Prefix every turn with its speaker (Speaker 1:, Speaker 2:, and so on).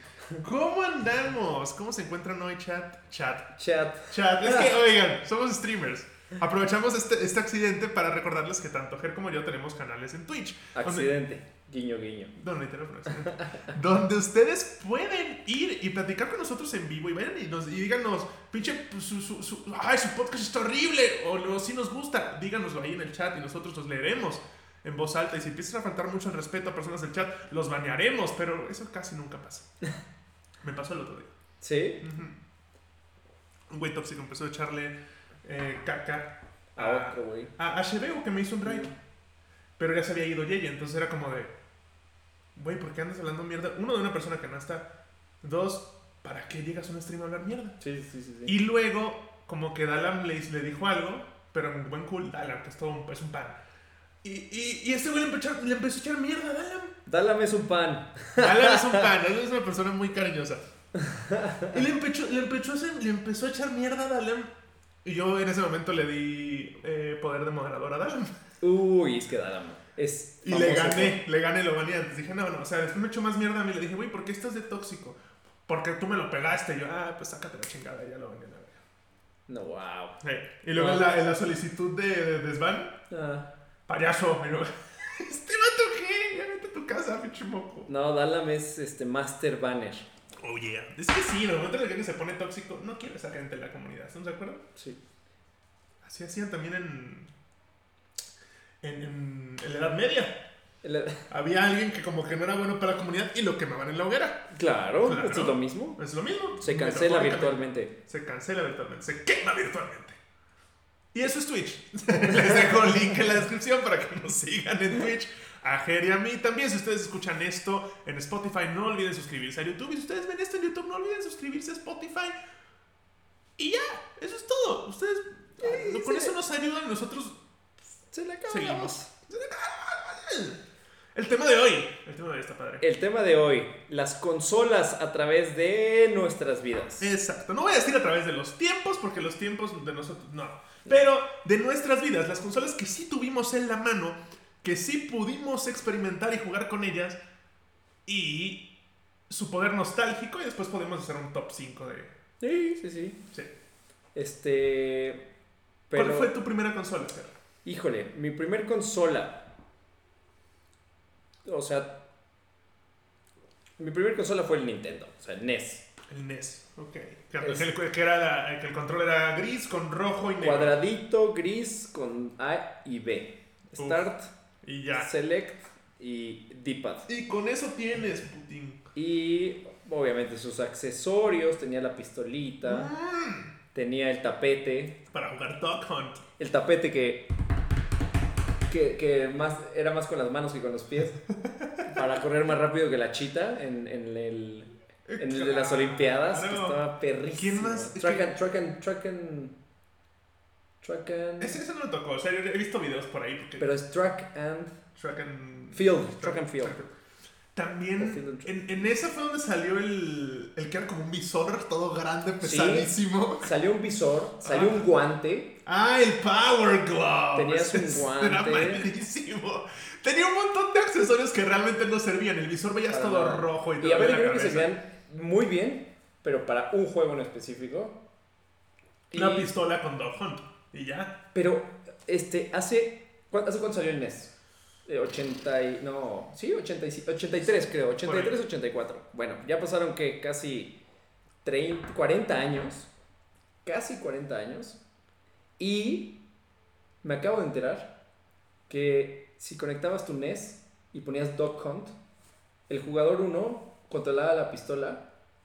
Speaker 1: ¿Cómo andamos? ¿Cómo se encuentran hoy, chat? Chat.
Speaker 2: Chat.
Speaker 1: Chat, es que, oigan, somos streamers. Aprovechamos este, este accidente para recordarles que tanto Ger como yo tenemos canales en Twitch. donde-
Speaker 2: Accidente. Guiño, guiño.
Speaker 1: No, no hay teléfono, excelente. Donde ustedes pueden ir y platicar con nosotros en vivo y vayan y, nos, y díganos, pinche, pues, su, su, su- ay, su podcast está horrible o, lo- si nos gusta, díganoslo ahí en el chat y nosotros los leeremos en voz alta y si empiezan a faltar mucho el respeto a personas del chat, los banearemos, pero eso casi nunca pasa. Me pasó el otro día.
Speaker 2: ¿Sí?
Speaker 1: Ujú. Un güey tóxico empezó a echarle eh, caca
Speaker 2: A
Speaker 1: Ah.
Speaker 2: otro, güey.
Speaker 1: a, a Shebeo que me hizo un raid. Pero ya se había ido Yeye, entonces era como de. Güey, ¿por qué andas hablando mierda? Uno, de una persona que no está. Dos, ¿para qué llegas a un stream a hablar mierda?
Speaker 2: Sí, sí, sí. sí.
Speaker 1: Y luego, como que Dalam le, le dijo algo, pero en buen cool, Dalam, que es todo un, es un pan. Y, y, y este güey le empezó, a- le empezó a echar mierda a Dalam.
Speaker 2: Dálame su pan.
Speaker 1: Alan es un pan, Alan es una persona muy cariñosa. Y le empezó, le empezó, a, hacer- le empezó a echar mierda a Dalam. Y yo en ese momento le di eh, poder de moderador a Dalam.
Speaker 2: Uy, es que Dálame. Es
Speaker 1: Y le
Speaker 2: famoso,
Speaker 1: gané, le gané, lo gané antes. Dije, no, no, o sea, después me echó más mierda a mí. Le dije, güey, ¿por qué estás de tóxico? Porque tú me lo pegaste. Y yo, ah, pues sácate la chingada, ya lo gané. la verga.
Speaker 2: No, wow.
Speaker 1: Eh, Y luego en la, en la solicitud de, de desván,
Speaker 2: Ah,
Speaker 1: payaso. Y yo, este vato, ¿qué? Ya vete a tu casa, pinche moco.
Speaker 2: No, Dálame es este Master Banner.
Speaker 1: Oh, yeah. Es que sí, en el momento en el que alguien se pone tóxico, no quiere esa gente en la comunidad. ¿Estamos de acuerdo?
Speaker 2: Sí.
Speaker 1: Así hacían también en, en, en- en la Edad Media.
Speaker 2: El- eh,
Speaker 1: Había alguien que como que no era bueno para la comunidad y lo quemaban en la hoguera.
Speaker 2: Claro,
Speaker 1: Claro.
Speaker 2: esto es lo mismo.
Speaker 1: Es lo mismo.
Speaker 2: Se cancela
Speaker 1: Metafóricamente.
Speaker 2: virtualmente.
Speaker 1: Se cancela virtualmente. Se quema virtualmente. Y eso es Twitch. Les dejo el link en la descripción para que nos sigan en Twitch. A Ger y a mí también. Si ustedes escuchan esto en Spotify, no olviden suscribirse a YouTube. Y si ustedes ven esto en YouTube, no olviden suscribirse a Spotify. Y ya, eso es todo. Ustedes eh,
Speaker 2: Sí,
Speaker 1: con
Speaker 2: sí.
Speaker 1: eso nos ayudan. Nosotros
Speaker 2: Se le acabamos.
Speaker 1: seguimos. El tema de hoy. El tema de hoy está padre.
Speaker 2: El tema de hoy, las consolas a través de nuestras vidas.
Speaker 1: Exacto. No voy a decir a través de los tiempos, porque los tiempos de nosotros. No. Pero de nuestras vidas, las consolas que sí tuvimos en la mano, que sí pudimos experimentar y jugar con ellas, y su poder nostálgico, y después podemos hacer un top 5 de.
Speaker 2: Sí, sí, sí.
Speaker 1: Sí.
Speaker 2: Este. Pero.
Speaker 1: ¿Cuál fue tu primera consola, Fer?
Speaker 2: Híjole, mi primer consola. O sea. Mi primer consola fue el Nintendo, o sea, E el NES.
Speaker 1: El NES. Ok. Que, que- que era la- que el control era gris con rojo y negro.
Speaker 2: Cuadradito, gris con A y B.
Speaker 1: Uf,
Speaker 2: Start,
Speaker 1: Y ya.
Speaker 2: Select y D-pad.
Speaker 1: Y con eso tienes, Putin.
Speaker 2: Y obviamente sus accesorios: tenía la pistolita,
Speaker 1: Mm,
Speaker 2: tenía el tapete.
Speaker 1: para jugar Dog Hunt.
Speaker 2: el tapete que, que, que más, era más con las manos que con los pies para correr más rápido que la chita en, en el, en el de las Olimpiadas. que
Speaker 1: Claro.
Speaker 2: estaba perrísimo.
Speaker 1: Ah, ¿Quién más? Es
Speaker 2: Track
Speaker 1: que-
Speaker 2: and, track and, track and, track and-
Speaker 1: Ese, ese no lo tocó, o sea, yo he visto videos por ahí porque
Speaker 2: pero es track and
Speaker 1: Track and
Speaker 2: field, track and field. Track
Speaker 1: También
Speaker 2: and-
Speaker 1: en, en esa fue donde salió el, el que era como un visor todo grande, pesadísimo.
Speaker 2: Salió un visor, salió un guante.
Speaker 1: Ah, el Power Glove.
Speaker 2: Tenías un
Speaker 1: Ese Era
Speaker 2: guante.
Speaker 1: malísimo. Tenía un montón de accesorios que realmente no servían. El visor veías
Speaker 2: para
Speaker 1: todo
Speaker 2: nada.
Speaker 1: rojo y te
Speaker 2: Y a
Speaker 1: dolía
Speaker 2: veces
Speaker 1: la
Speaker 2: creo que se
Speaker 1: cabeza.
Speaker 2: veían muy bien, pero para un juego en específico.
Speaker 1: Una
Speaker 2: Y-
Speaker 1: pistola con Dog Hunt y ya.
Speaker 2: Pero, este, hace. ¿cuán- ¿Hace cuánto salió el NES? Eh, 80 y. No, sí, 80 y si- 83, creo. 83, 84. Bueno, ya pasaron que casi 30, 40 años. Casi 40 años. Y me acabo de enterar que si conectabas tu NES y ponías Dog Hunt, el jugador 1 controlaba la pistola.